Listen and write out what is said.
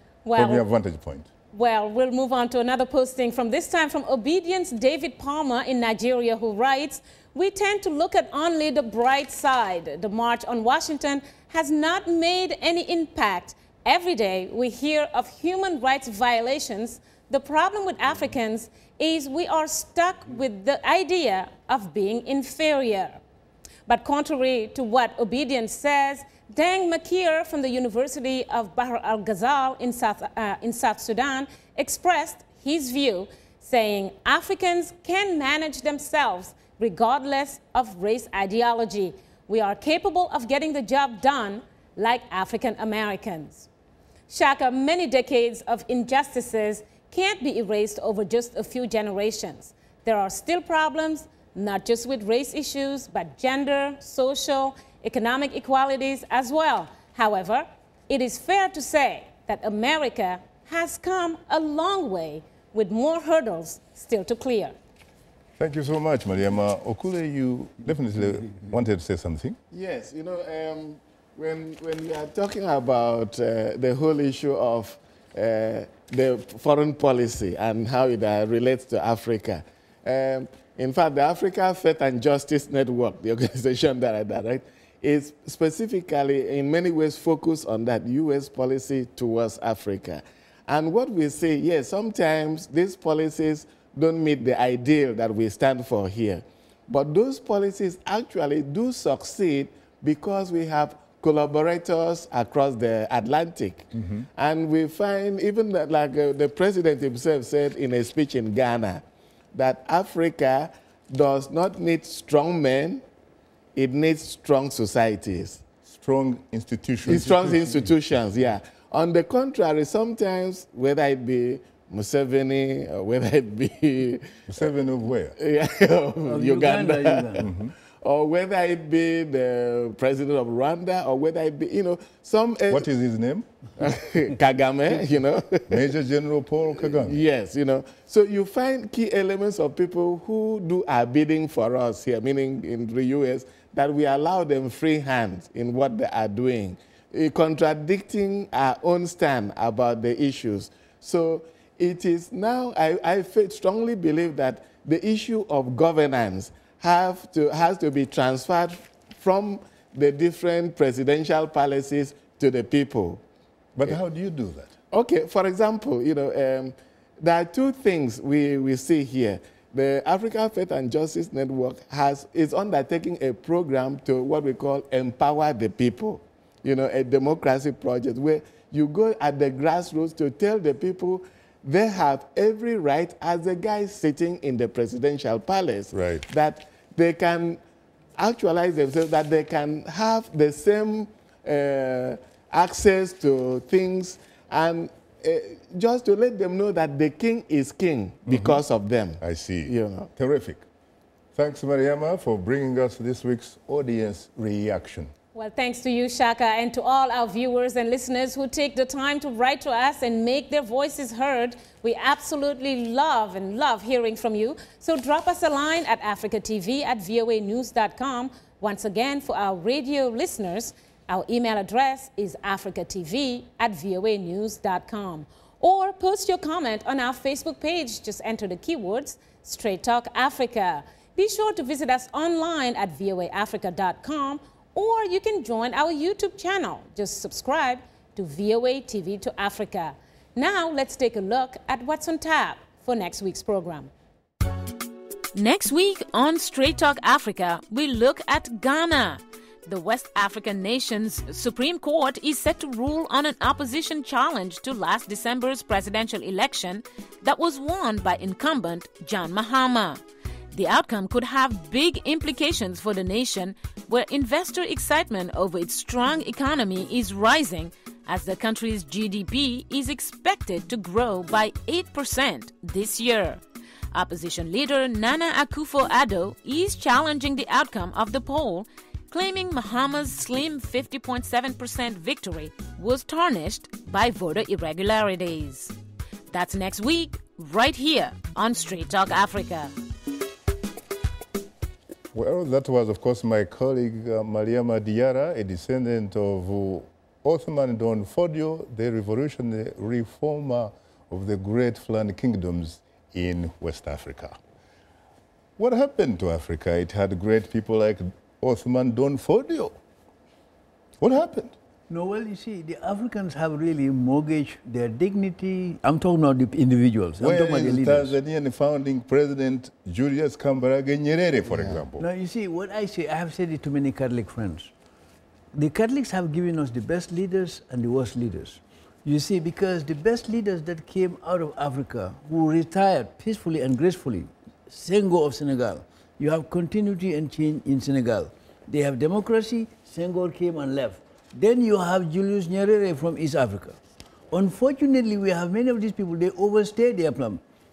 well, from your vantage point? Well, we'll move on to another posting from this time from Obedience David Palmer in Nigeria, who writes, We tend to look at only the bright side. The March on Washington has not made any impact. Every day we hear of human rights violations. The problem with Africans is we are stuck with the idea of being inferior. But contrary to what Obedience says, Deng Makir from the University of Bahr al-Ghazal in South, uh, in South Sudan expressed his view, saying Africans can manage themselves regardless of race ideology. We are capable of getting the job done like African Americans. Shaka, many decades of injustices can't be erased over just a few generations. There are still problems, not just with race issues, but gender, social, economic equalities as well. However, it is fair to say that America has come a long way with more hurdles still to clear. Thank you so much, Mariama. Okure, you definitely wanted to say something. Yes, you know, um, when, when we are talking about uh, the whole issue of uh, the foreign policy and how it uh, relates to Africa, um, in fact, the Africa Faith and Justice Network, the organization that I direct, is specifically in many ways focused on that U.S. policy towards Africa. And what we say, yes, sometimes these policies don't meet the ideal that we stand for here. But those policies actually do succeed because we have collaborators across the Atlantic. Mm -hmm. And we find, even that, like uh, the president himself said in a speech in Ghana, that Africa does not need strong men, it needs strong societies. Strong institutions. Strong institutions, yeah. On the contrary, sometimes, whether it be Museveni, or whether it be... Museveni of where? Yeah, of Uganda. Uganda, Uganda. Mm -hmm. Or whether it be the president of Rwanda, or whether it be, you know, some... Uh, what is his name? Kagame, you know. Major General Paul Kagame. Yes, you know. So you find key elements of people who do our bidding for us here, meaning in the U.S., that we allow them free hand in what they are doing, uh, contradicting our own stand about the issues. So it is now, I, I strongly believe that the issue of governance have to, has to be transferred from the different presidential policies to the people. But how do you do that? Okay, for example, you know, um, there are two things we, we see here the Africa Faith and Justice Network has, is undertaking a program to what we call empower the people, you know, a democracy project where you go at the grassroots to tell the people they have every right as the guy sitting in the presidential palace right. that they can actualize themselves, that they can have the same uh, access to things and uh, just to let them know that the king is king because mm -hmm. of them. I see. You know. Terrific. Thanks, Mariama, for bringing us this week's audience reaction. Well, thanks to you, Shaka, and to all our viewers and listeners who take the time to write to us and make their voices heard. We absolutely love and love hearing from you. So drop us a line at africatv at voanews.com. Once again, for our radio listeners, our email address is africatv at voanews.com. Or post your comment on our Facebook page. Just enter the keywords Straight Talk Africa. Be sure to visit us online at voaafrica.com or you can join our YouTube channel. Just subscribe to VOA TV to Africa. Now let's take a look at what's on tap for next week's program. Next week on Straight Talk Africa, we look at Ghana. The West African nation's Supreme Court is set to rule on an opposition challenge to last December's presidential election that was won by incumbent John Mahama. The outcome could have big implications for the nation, where investor excitement over its strong economy is rising as the country's GDP is expected to grow by 8% this year. Opposition leader Nana Akufo-Addo is challenging the outcome of the poll claiming Mahama's slim 50.7% victory was tarnished by voter irregularities. That's next week, right here on Straight Talk Africa. Well, that was, of course, my colleague uh, Mariama Diallo, a descendant of uh, Othman dan Fodio, the revolutionary reformer of the great Fulani kingdoms in West Africa. What happened to Africa? It had great people like Othman dan Fodio. What happened? No, well, you see, the Africans have really mortgaged their dignity. I'm talking about the individuals. I'm Where talking about the leaders. Tanzanian founding president Julius Kambarage Nyerere, for example? Now, you see, what I say, I have said it to many Catholic friends. The Catholics have given us the best leaders and the worst leaders. You see, because the best leaders that came out of Africa, who retired peacefully and gracefully, Senghor of Senegal, you have continuity and change in Senegal. They have democracy, Senghor came and left. Then you have Julius Nyerere from East Africa. Unfortunately, we have many of these people, they overstay their plum.